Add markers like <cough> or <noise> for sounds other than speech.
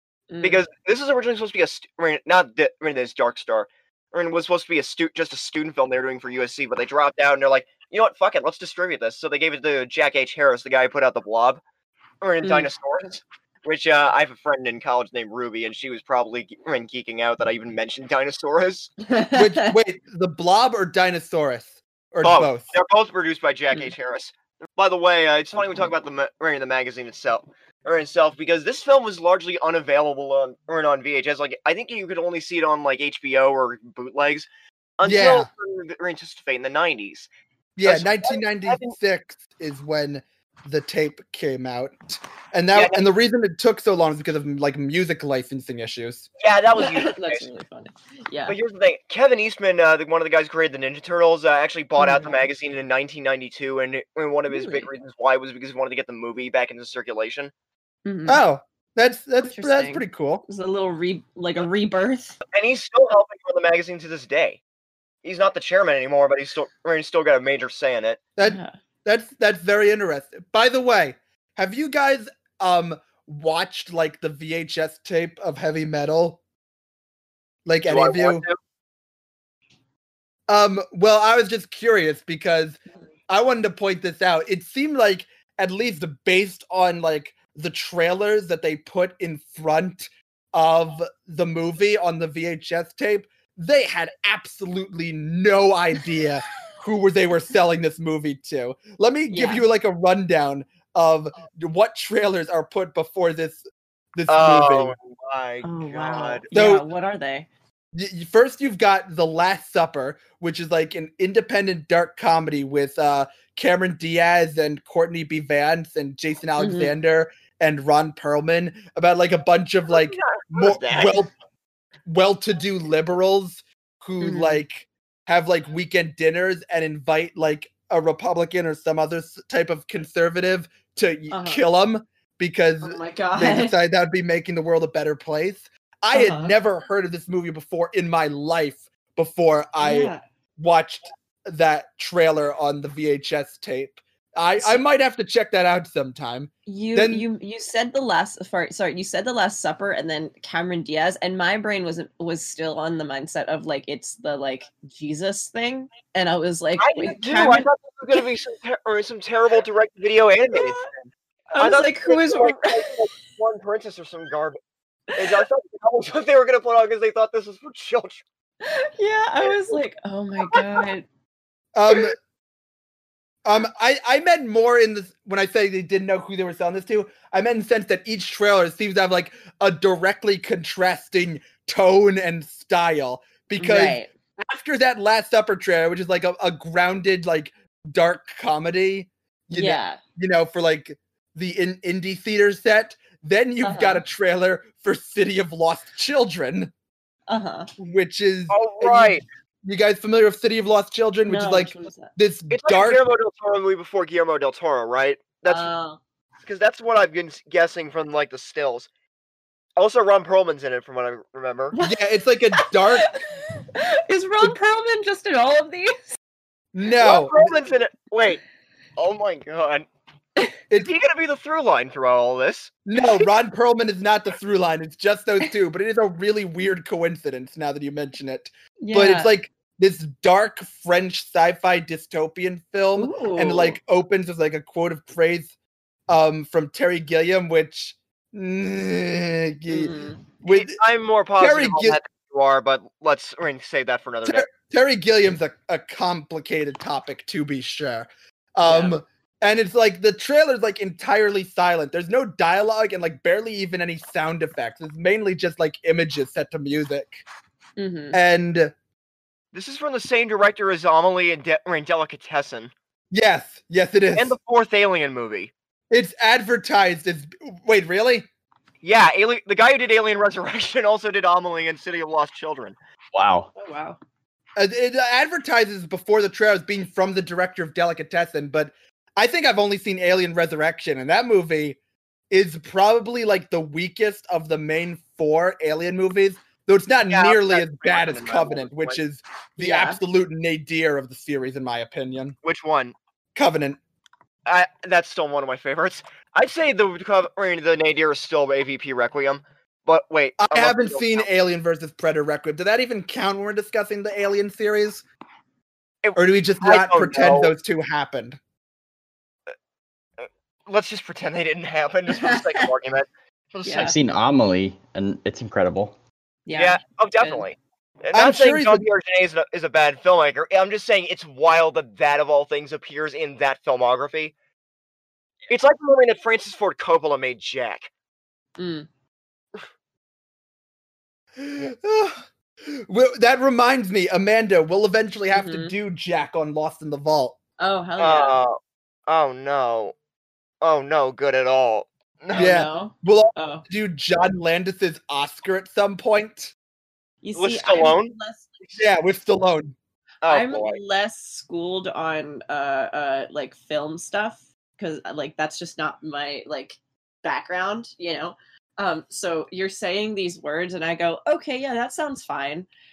Mm. <laughs> because this is originally supposed to be a st- I mean, not di- I mean, this Dark Star, I mean, it was supposed to be a stu- just a student film they were doing for USC, but they dropped out and they're like, you know what, fuck it, let's distribute this. So they gave it to Jack H. Harris, the guy who put out the Blob, or in Mm. dinosaurs. Which uh, I have a friend in college named Ruby, and she was probably ge- I mean, geeking out that I even mentioned dinosaurs. <laughs> Which, wait, the blob or Dinosaurus? Or Both. both? They're both produced by Jack Mm. H. Harris. By the way, uh, it's funny we talk about the ma- or the magazine itself or itself because this film was largely unavailable on or on VHS. Like I think you could only see it on like HBO or bootlegs Yeah. until or anticipate in the nineties. Yeah, so that- 1996 is when the tape came out, and that Yeah, that- and the reason it took so long is because of like music licensing issues. Yeah, that was usually the That's case. really funny. Yeah. But here's the thing: Kevin Eastman, uh, the, one of the guys who created the Ninja Turtles, uh, actually bought out the Mhm. magazine in 1992, and, and one of his big Really? reasons why was because he wanted to get the movie back into circulation. Hmm. Mhm. Oh, that's that's that's Interesting. pretty cool. It was a little re like a rebirth. and he's still helping run the magazine to this day. He's not the chairman anymore, but he's still I mean, he's still got a major say in it. That Yeah. that's that's very interesting. By the way, have you guys um watched like the VHS tape of Heavy Metal? Like Do any I of you? want to? Um, well, I was just curious because I wanted to point this out. It seemed like, at least based on like the trailers that they put in front of the movie on the VHS tape, they had absolutely no idea who were they were selling this movie to. Let me give Yeah. you like a rundown of what trailers are put before this this movie. Oh my Oh wow. god! So- yeah, what are they? y- y- first you've got the last supper which is like an independent dark comedy with uh cameron diaz and courtney b vance and jason alexander and ron perlman about like a bunch of like heard more of that. well well-to-do liberals who Mhm. like have like weekend dinners and invite like a republican or some other s- type of conservative to y- Uh-huh. kill him because Oh my they <laughs> god. decided that would be making the world a better place. I had Uh-huh. never heard of this movie before in my life before I Yeah. watched that trailer on the VHS tape. I, I So- might have to check that out sometime. You Then- you you said the last for, sorry you said the Last Supper and then Cameron Diaz and my brain was was still on the mindset of like it's the like Jesus thing and I was like I wait, did too. I Cameron- thought this was gonna be some ter- or some terrible direct video animated. Yeah, thing. <laughs> I was thought like this who is gonna be <laughs> like- like one princess or some garbage. I thought that was what they were gonna put on because they thought this was for <laughs> children. yeah I was like <laughs> oh my god Um, um, I, I meant more in this when I say they didn't know who they were selling this to. I meant in the sense that each trailer seems to have like a directly contrasting tone and style because right after that Last Supper trailer, which is like a, a grounded like dark comedy, you know, yeah you know, for like the in- indie theater set. Then you've got a Uh-huh. trailer for City of Lost Children, uh huh which is All you- right, you guys familiar with City of Lost Children, which is like this it's like a dark. Guillermo del Toro movie before Guillermo del Toro, right? That's Uh. Oh. because that's what I've been s- guessing from like the stills. Also, Ron Perlman's in it, from what I remember. <laughs> yeah, it's like a dark. <laughs> is Ron Perlman just in all of these No, Ron Perlman's in it. Wait, oh my <laughs> god, is it's he gonna be the through line throughout all this? no. Ron Perlman is not the through line. It's just those two. But it is a really weird coincidence now that you mention it. yeah But it's like this dark French sci-fi dystopian film. and it, like opens with like a quote of praise um from Terry Gilliam, which mm, ye- Mm-hmm. with I'm more positive Terry on Gil- that than you are, but let's I mean, save that for another day. Ter- Terry Gilliam's a, a complicated topic to be sure. Um and it's like the trailer's like entirely silent. There's no dialogue and like barely even any sound effects. It's mainly just like images set to music. Mm-hmm. hmm Mm-hmm. And This is from the same director as Amelie and De- I mean, Delicatessen yes, yes it is. and the fourth Alien movie. it's advertised as wait, really? Yeah, Alien, the guy who did Alien Resurrection <laughs> also did Amelie and City of Lost Children. Wow. oh wow Uh, It advertises before the trailer as being from the director of Delicatessen, but I think I've only seen Alien Resurrection, and that movie is probably like the weakest of the main four Alien movies. Though it's not Yeah, nearly that's as bad as pretty much what Covenant, it was. which is the Yeah. absolute nadir of the series, in my opinion. Which one? Covenant. I, that's still one of my favorites. I'd say the co- I mean, the Nadir is still AVP Requiem, but wait, I unless haven't you don't seen count- Alien versus Predator Requiem. Did that even count when we're discussing the Alien series? It- Or do we just I not don't pretend know. those two happened? let's just pretend they didn't happen just for the <laughs> sake of argument. For the Yeah. sake- I've seen Amelie, and it's incredible. yeah. Yeah. oh, good. definitely. And I'm not sure saying he's John a- Diogenes is a, is a bad filmmaker. I'm just saying it's wild that that of all things appears in that filmography. It's like the moment that Francis Ford Coppola made Jack. Mm. <sighs> well, that reminds me, Amanda will eventually have to Mhm. do Jack on Lost in the Vault. Oh hell yeah. Oh, oh no, oh no, good at all. <laughs> oh, yeah. no. We'll also Oh. do John Landis's Oscar at some point. You With see, I'm Stallone? less- Yeah, with Stallone. Oh I'm boy. less schooled on uh uh like film stuff because like that's just not my like background, you know. Um, so you're saying these words, and I go, okay, yeah, that sounds fine.